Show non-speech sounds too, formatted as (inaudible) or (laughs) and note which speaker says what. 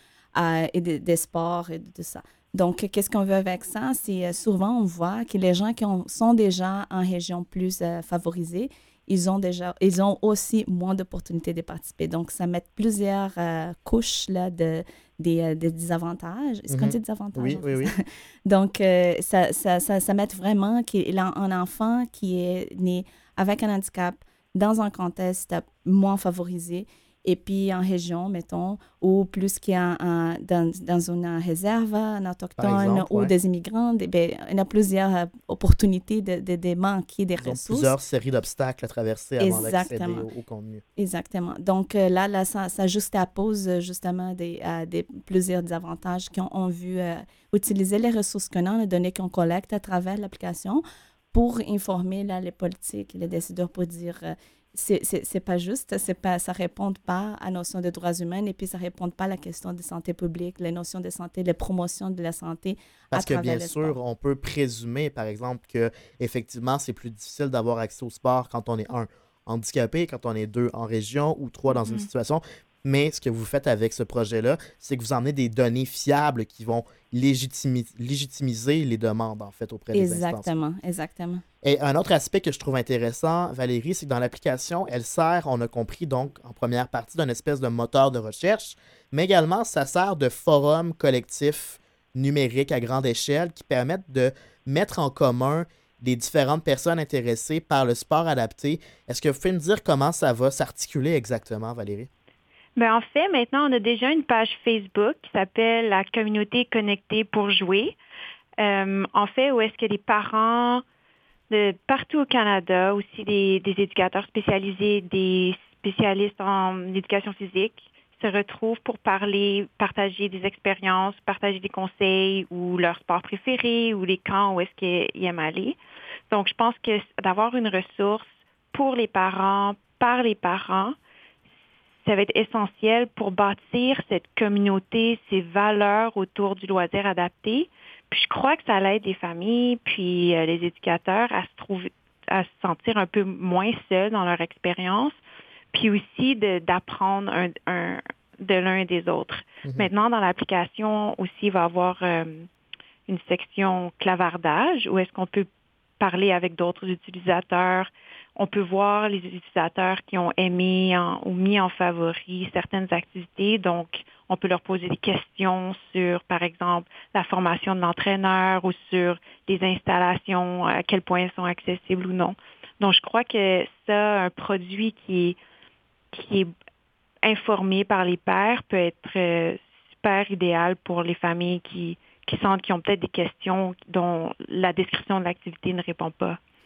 Speaker 1: euh, et des sports et de, ça. Donc, qu'est-ce qu'on veut avec ça? C'est souvent, on voit que les gens qui sont déjà en région plus favorisée, ils ont déjà, ils ont aussi moins d'opportunités de participer. Donc, ça met plusieurs couches là, de, des, désavantages. Est-ce qu'on mhm. dit désavantages?
Speaker 2: Oui, oui, oui. (laughs)
Speaker 1: Donc, ça, ça, ça, ça, met vraiment qu'il a un enfant qui est né avec un handicap dans un contexte moins favorisé et puis en région, mettons, ou plus qu'il y a dans, dans, une réserve, un autochtone ou des immigrants, ben, il y a plusieurs euh, opportunités de, de, de, manquer des ressources.
Speaker 2: plusieurs séries d'obstacles à traverser avant d'accéder au, contenu.
Speaker 1: Exactement. Donc euh, là, là ça, ça juxtapose justement des, euh, des plusieurs désavantages qui ont, vu utiliser les ressources qu'on a, les données qu'on collecte à travers l'application pour informer là, les politiques les décideurs pour dire euh, c'est pas juste, c'est pas, ça ne répond pas à la notion de droits humains et puis ça ne répond pas à la question de santé publique, les notions de santé, les promotions de la santé.
Speaker 2: Parce que bien sûr, on peut présumer, par exemple, que effectivement c'est plus difficile d'avoir accès au sport quand on est un handicapé, quand on est deux en région ou trois dans une mm-hmm. situation mais ce que vous faites avec ce projet-là, c'est que vous emmenez des données fiables qui vont légitimiser les demandes, en fait, auprès des
Speaker 1: Exactement, exactement.
Speaker 2: Et un autre aspect que je trouve intéressant, Valérie, c'est que dans l'application, elle sert, on a compris, donc, en première partie, d'un espèce de moteur de recherche, mais également, ça sert de forum collectif numérique à grande échelle qui permettent de mettre en commun les différentes personnes intéressées par le sport adapté. Est-ce que vous pouvez me dire comment ça va s'articuler exactement, Valérie?
Speaker 3: Ben, en fait, maintenant, on a déjà une page Facebook qui s'appelle La communauté connectée pour jouer. Euh, en fait, où est-ce que les parents de partout au Canada, aussi des, éducateurs spécialisés, des spécialistes en éducation physique, se retrouvent pour parler, partager des expériences, partager des conseils ou leur sport préféré ou les camps où est-ce qu'ils aiment aller. Donc, je pense que d'avoir une ressource pour les parents, par les parents, ça va être essentiel pour bâtir cette communauté, ces valeurs autour du loisir adapté. Puis je crois que ça aide les familles, puis euh, les éducateurs à se trouver, à se sentir un peu moins seuls dans leur expérience, puis aussi d'apprendre un, de l'un et des autres. Mm-hmm. Maintenant, dans l'application aussi, il va y avoir euh, une section clavardage où est-ce qu'on peut parler avec d'autres utilisateurs. On peut voir les utilisateurs qui ont aimé ou mis en favori certaines activités. Donc, on peut leur poser des questions sur, par exemple, la formation de l'entraîneur ou sur les installations, à quel point elles sont accessibles ou non. Donc, je crois que ça, un produit qui est, informé par les pairs peut être euh, super idéal pour les familles qui, qui sentent qu'ils ont peut-être des questions dont la description de l'activité ne répond pas.